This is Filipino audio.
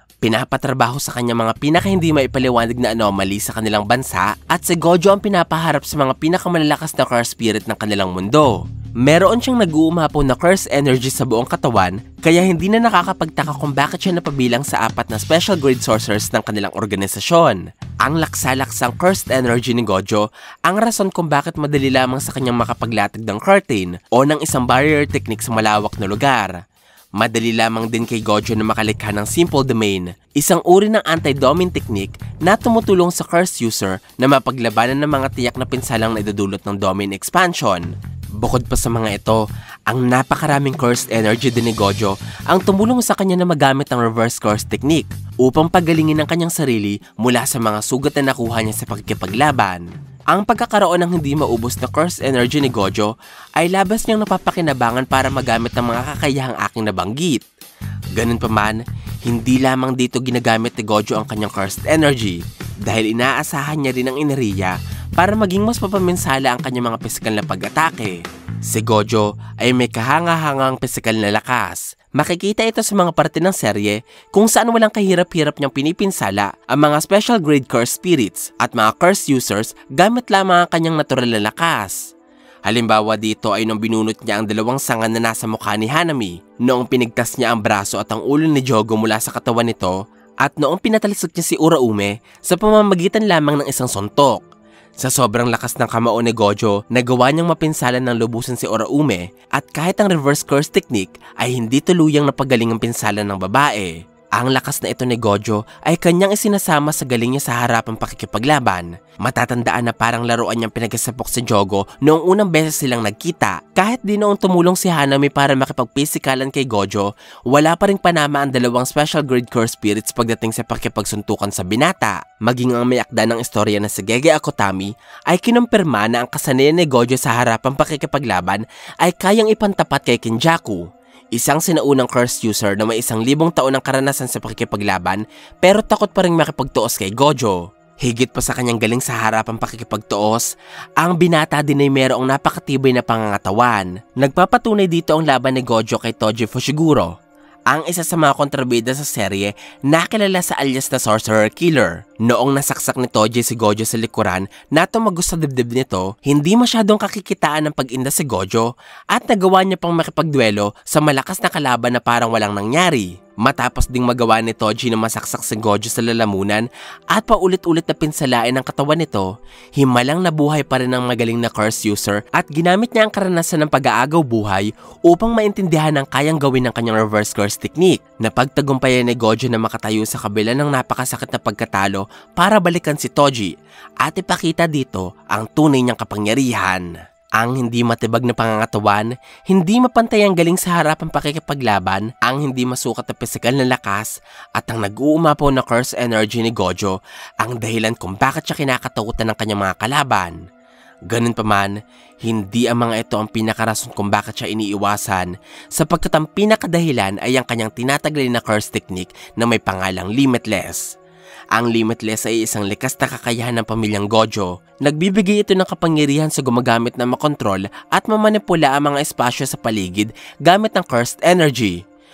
Pinapatrabaho sa kanya mga pinaka hindi maipaliwanag na anomaly sa kanilang bansa at si Gojo ang pinapaharap sa mga pinakamalalakas na car spirit ng kanilang mundo. Meron siyang nag-uumapaw na curse energy sa buong katawan kaya hindi na nakakapagtaka kung bakit siya napabilang sa apat na special grade sorcerers ng kanilang organisasyon. Ang laksalaksang cursed energy ni Gojo ang rason kung bakit madali lamang sa kanyang makapaglatag ng curtain o ng isang barrier technique sa malawak na lugar. Madali lamang din kay Gojo na makalikha ng simple domain, isang uri ng anti-domain technique na tumutulong sa curse user na mapaglabanan ng mga tiyak na pinsalang na idudulot ng domain expansion. Bukod pa sa mga ito, ang napakaraming cursed energy din ni Gojo ang tumulong sa kanya na magamit ang reverse curse technique upang pagalingin ang kanyang sarili mula sa mga sugat na nakuha niya sa pagkipaglaban. Ang pagkakaroon ng hindi maubos na curse energy ni Gojo ay labas niyang napapakinabangan para magamit ang mga kakayahang aking nabanggit. Ganun pa man, hindi lamang dito ginagamit ni Gojo ang kanyang cursed energy dahil inaasahan niya rin ang ineriya para maging mas mapaminsala ang kanyang mga pisikal na pag-atake. Si Gojo ay may kahanga-hangang pisikal na lakas. Makikita ito sa mga parte ng serye kung saan walang kahirap-hirap niyang pinipinsala ang mga special grade curse spirits at mga curse users gamit lamang ang kanyang natural na lakas. Halimbawa dito ay nung binunot niya ang dalawang sanga na nasa mukha ni Hanami, noong pinigtas niya ang braso at ang ulo ni Jogo mula sa katawan nito, at noong pinatalisok niya si Uraume sa pamamagitan lamang ng isang suntok. Sa sobrang lakas ng kamao ni Gojo, nagawa niyang mapinsalan ng lubusan si Oraume at kahit ang reverse curse technique ay hindi tuluyang napagaling ang pinsalan ng babae. Ang lakas na ito ni Gojo ay kanyang isinasama sa galing niya sa harapang pakikipaglaban. Matatandaan na parang laruan niyang pinagsapok si Jogo noong unang beses silang nagkita. Kahit di noong tumulong si Hanami para makipagpisikalan kay Gojo, wala pa ring panama ang dalawang special grade curse spirits pagdating sa pakipagsuntukan sa binata. Maging ang may akda ng istorya na si Gege Akutami ay kinumpirma na ang kasanayan ni Gojo sa harapang pakikipaglaban ay kayang ipantapat kay Kinjaku. Isang sinaunang curse user na may isang libong taon ng karanasan sa pakikipaglaban pero takot pa rin makipagtuos kay Gojo. Higit pa sa kanyang galing sa harapang pakikipagtuos, ang binata din ay mayroong napakatibay na pangangatawan. Nagpapatunay dito ang laban ni Gojo kay Toji Fushiguro ang isa sa mga kontrabida sa serye na kilala sa alias na Sorcerer Killer. Noong nasaksak ni Toji si Gojo sa likuran na tumagos sa dibdib nito, hindi masyadong kakikitaan ng pag-inda si Gojo at nagawa niya pang makipagduelo sa malakas na kalaban na parang walang nangyari. Matapos ding magawa ni Toji na masaksak si Gojo sa lalamunan at paulit-ulit na pinsalain ang katawan nito, himalang nabuhay pa rin ang magaling na curse user at ginamit niya ang karanasan ng pag-aagaw buhay upang maintindihan ang kayang gawin ng kanyang reverse curse technique. Napagtagumpayan ni Gojo na makatayo sa kabila ng napakasakit na pagkatalo para balikan si Toji at ipakita dito ang tunay niyang kapangyarihan. Ang hindi matibag na pangangatawan, hindi mapantay ang galing sa harapang pakikipaglaban, ang hindi masukat na pisikal na lakas, at ang nag-uumapaw na curse energy ni Gojo ang dahilan kung bakit siya kinakatakutan ng kanyang mga kalaban. Ganun pa man, hindi ang mga ito ang pinakarason kung bakit siya iniiwasan sapagkat ang pinakadahilan ay ang kanyang tinataglay na curse technique na may pangalang Limitless. Ang Limitless ay isang likas na kakayahan ng pamilyang Gojo. Nagbibigay ito ng kapangyarihan sa gumagamit na makontrol at mamanipula ang mga espasyo sa paligid gamit ng cursed energy.